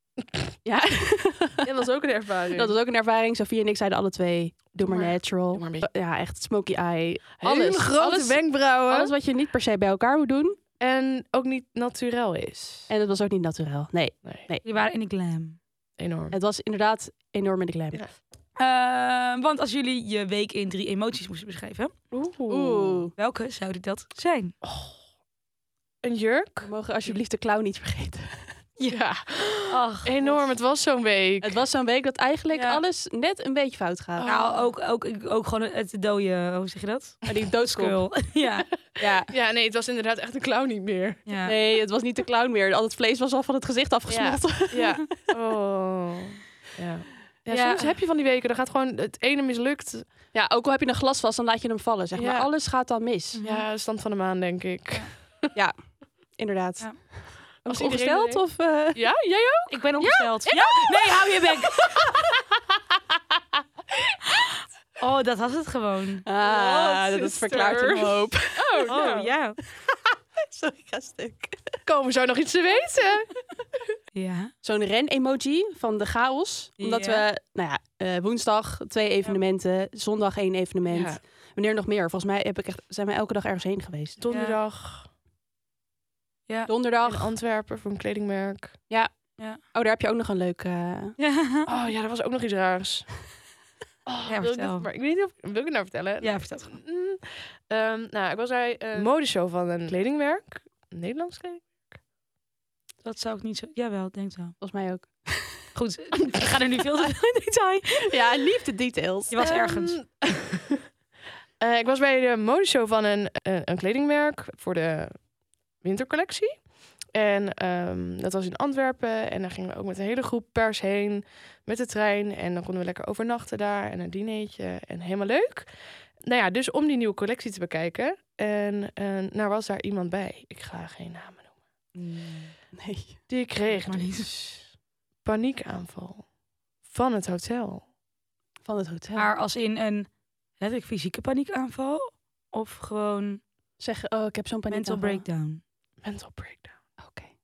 ja, dat was ook een ervaring. dat was ook een ervaring. Sophie en ik zeiden alle twee, doe maar Doe maar- natural. doe maar een beetje. Ja, echt smoky eye. Hele Alles, grote alles- wenkbrauwen. Alles wat je niet per se bij elkaar moet doen. En ook niet naturel is. En het was ook niet naturel. Nee, Nee, Die waren in de glam. enorm. het was inderdaad enorm in de glam. Ja. Ehm, want als jullie je week in drie emoties moesten beschrijven, Oeh. Oeh. welke zouden dat zijn? Een jurk? We mogen alsjeblieft de clown niet vergeten. Ja. Ach, Enorm, het was zo'n week. Het was zo'n week dat eigenlijk Ja. alles net een beetje fout gaat. Oh. Nou, ook, ook, ook gewoon het dode, hoe zeg je dat? En die doodskop. Skul. ja. Ja. Ja, nee, het was inderdaad echt een clown niet meer. ja. Nee, het was niet de clown meer. Al het vlees was al van het gezicht afgesmolten. Ja. Oh. Ja. Ja, Ja. soms heb je van die weken, dan gaat gewoon het ene mislukt. Ja, ook al heb je een glas vast, dan laat je hem vallen, zeg maar. Ja. Alles gaat dan mis. Ja, stand van de maan, denk ik. Inderdaad. Ja. Was iedereen ongesteld dat of... eh, Ja, jij ook? Ik ben ongesteld. Ja? Nee, hou je bek! Oh, dat was het gewoon. Ah, dat is sister. verklaard een hoop. Oh, Oh, nou. ja. Sorry, ik ga stuk. Komen zo nog iets te weten? Ja. Zo'n ren-emoji van de chaos. Omdat Ja. we, nou ja, eh, woensdag twee evenementen, zondag één evenement. Ja. Wanneer nog meer? Volgens mij heb ik echt, zijn we elke dag ergens heen geweest. Donderdag Ja. in Donderdag. Antwerpen voor een kledingmerk. Oh, daar heb je ook nog een leuk... eh, Ja, Oh ja, dat was ook nog iets raars. Oh, Ja, wil ik, vertel. dit- maar ik weet niet of wil ik het nou vertellen. ja vertel. gewoon. Mm, ehm, nou, ik was bij een modeshow van een kledingmerk. Een Nederlands kleding. Dat zou ik niet zo... Jawel, ik denk wel. volgens mij ook. Goed, ik ga er nu veel te veel in detail. Ja, liefde details. Je was Ehm, ergens. eh, ik was bij de modeshow van een, eh, een, een kledingmerk voor de wintercollectie. En ehm, dat was in Antwerpen. En daar gingen we ook met een hele groep pers heen met de trein. En dan konden we lekker overnachten daar en een dinertje. En helemaal leuk. Nou ja, dus om die nieuwe collectie te bekijken. En eh, nou was daar iemand bij. Ik ga geen namen noemen. Nee. Die kreeg Maar niet. dus paniekaanval van het hotel. Van het hotel. Maar als in een letterlijk fysieke paniekaanval... Of gewoon Zeggen, oh, ik heb zo'n paniek. mental breakdown. Mental breakdown. Oké.